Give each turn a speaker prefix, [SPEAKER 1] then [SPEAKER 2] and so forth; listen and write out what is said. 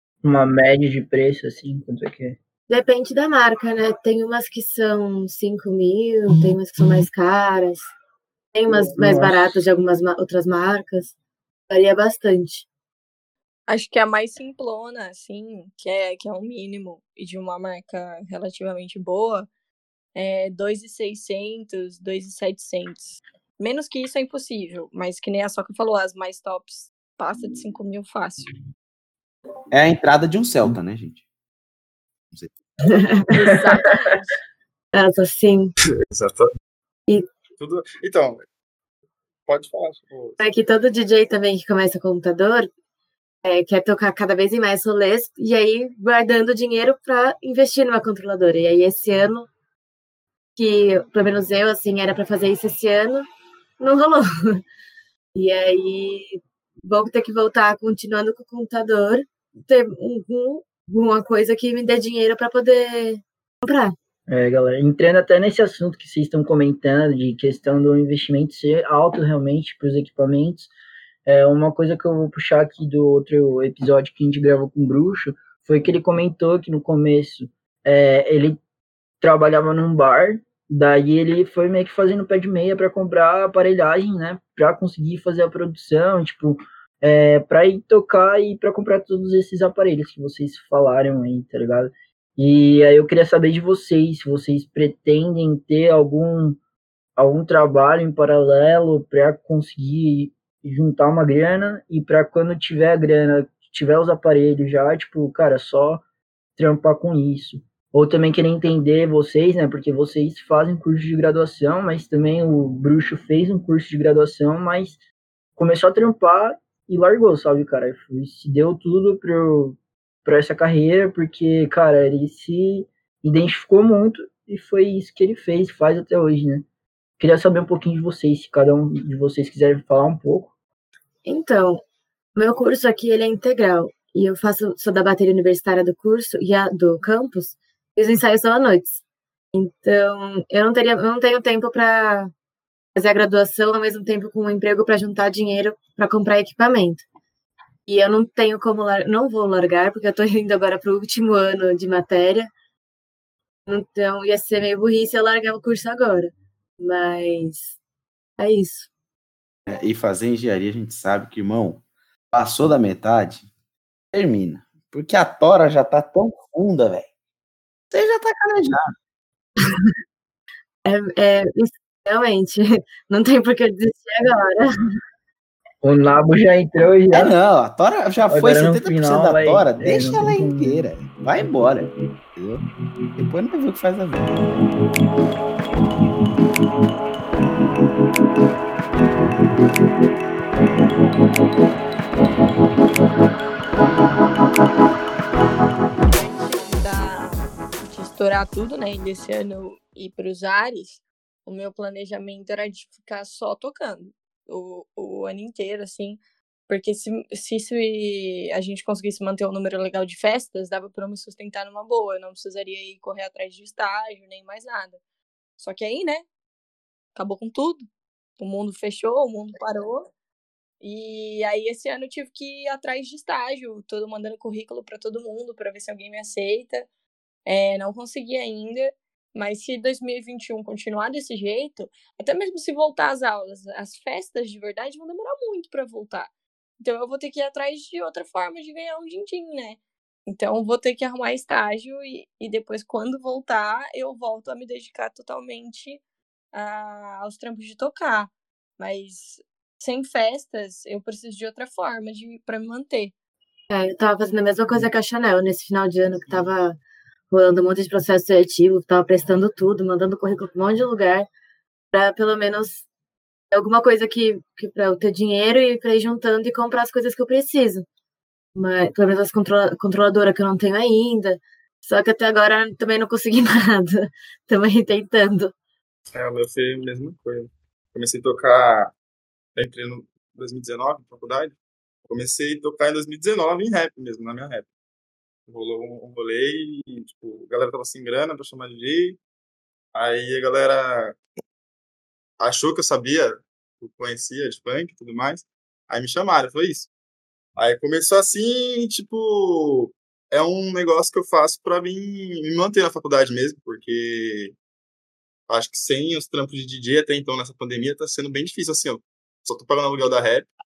[SPEAKER 1] Uma média de preço, assim, quanto é que é?
[SPEAKER 2] Depende da marca, né? Tem umas que são 5 mil, tem umas que são mais caras, tem umas mais baratas de algumas outras marcas. Varia bastante.
[SPEAKER 3] Acho que a mais simplona, assim, que é, que é um mínimo e de uma marca relativamente boa, é 2,600, 2,700. Menos que isso é impossível, mas que nem a Soca falou, as mais tops passa de 5 mil fácil.
[SPEAKER 4] É a entrada de um Celta, né, gente?
[SPEAKER 3] Exatamente.
[SPEAKER 2] Essa sim.
[SPEAKER 5] Exatamente.
[SPEAKER 2] E...
[SPEAKER 5] Tudo... Então, pode falar. Tipo...
[SPEAKER 2] É que todo DJ também que começa computador é, quer tocar cada vez em mais rolês e aí guardando dinheiro para investir numa controladora. E aí esse ano, que pelo menos eu, assim, era para fazer isso esse ano, não rolou. E aí vou ter que voltar continuando com o computador, ter um, uma coisa que me dê dinheiro para poder comprar.
[SPEAKER 1] É, galera, entrando até nesse assunto que vocês estão comentando, de questão do investimento ser alto realmente para os equipamentos, É, uma coisa que eu vou puxar aqui do outro episódio que a gente gravou com o Bruxo foi que ele comentou que no começo é, ele trabalhava num bar, daí ele foi meio que fazendo pé de meia para comprar aparelhagem, né, para conseguir fazer a produção, tipo, é, para ir tocar e para comprar todos esses aparelhos que vocês falaram aí, tá ligado? E aí eu queria saber de vocês, se vocês pretendem ter algum algum trabalho em paralelo para conseguir juntar uma grana e para quando tiver a grana, tiver os aparelhos já, tipo, cara, só trampar com isso. Ou também querer entender vocês, né, porque vocês fazem curso de graduação, mas também o Bruxo fez um curso de graduação, mas começou a trampar e largou, sabe, cara? Se deu tudo pro, para essa carreira, porque, cara, ele se identificou muito e foi isso que ele fez, faz até hoje, né? Queria saber um pouquinho de vocês, se cada um de vocês quiser falar um pouco.
[SPEAKER 2] Então, meu curso aqui ele é integral e eu faço sou da bateria universitária do curso e a do campus e os ensaios são à noite. Então, eu não teria, eu não tenho tempo para fazer a graduação ao mesmo tempo com um emprego para juntar dinheiro para comprar equipamento. E eu não tenho como não vou largar porque eu estou indo agora para o último ano de matéria. Então ia ser meio burrice eu largar o curso agora. Mas é isso.
[SPEAKER 4] É, e fazer engenharia a gente sabe que, irmão, passou da metade, termina. Porque a tora já tá tão funda, velho. Você já tá calejado.
[SPEAKER 2] é, é, realmente, não tem por que desistir agora.
[SPEAKER 1] O Nabo já entrou já.
[SPEAKER 4] É, não, a Tora já foi 70% final, da vai, Tora, é, deixa ela inteira. Vai embora. Entendeu? Depois não vai ver o que faz a vida.
[SPEAKER 3] De estourar tudo, né? E desse ano ir para os ares, o meu planejamento era de ficar só tocando o, o ano inteiro, assim. Porque se, se, se a gente conseguisse manter um número legal de festas, dava para me sustentar numa boa. Eu não precisaria ir correr atrás de estágio, nem mais nada. Só que aí, né? Acabou com tudo. O mundo fechou, o mundo parou. E aí esse ano eu tive que ir atrás de estágio, todo mandando currículo para todo mundo para ver se alguém me aceita. É, não consegui ainda. Mas se 2021 continuar desse jeito, até mesmo se voltar às aulas, as festas de verdade vão demorar muito para voltar. Então eu vou ter que ir atrás de outra forma de ganhar um din-din, né? Então vou ter que arrumar estágio e, e depois, quando voltar, eu volto a me dedicar totalmente a, aos trampos de tocar. Mas sem festas, eu preciso de outra forma de para me manter.
[SPEAKER 2] É, eu tava fazendo a mesma coisa que a Chanel nesse final de ano que tava rolando um monte de processo seletivo, estava prestando tudo, mandando currículo para um monte de lugar, para pelo menos alguma coisa que, que para eu ter dinheiro e para ir juntando e comprar as coisas que eu preciso. Mas, pelo menos as controla, controladora que eu não tenho ainda. Só que até agora também não consegui nada. Também tentando.
[SPEAKER 5] É, o meu a mesma coisa. Comecei a tocar, entrei no 2019, na faculdade. Comecei a tocar em 2019 em rap mesmo, na minha rap rolou um rolê e, tipo, a galera tava sem grana pra chamar DJ. Aí a galera achou que eu sabia, eu conhecia de punk e tudo mais. Aí me chamaram, foi isso. Aí começou assim, tipo, é um negócio que eu faço pra mim me manter na faculdade mesmo, porque acho que sem os trampos de DJ até então nessa pandemia tá sendo bem difícil, assim, eu só tô pagando aluguel da rap,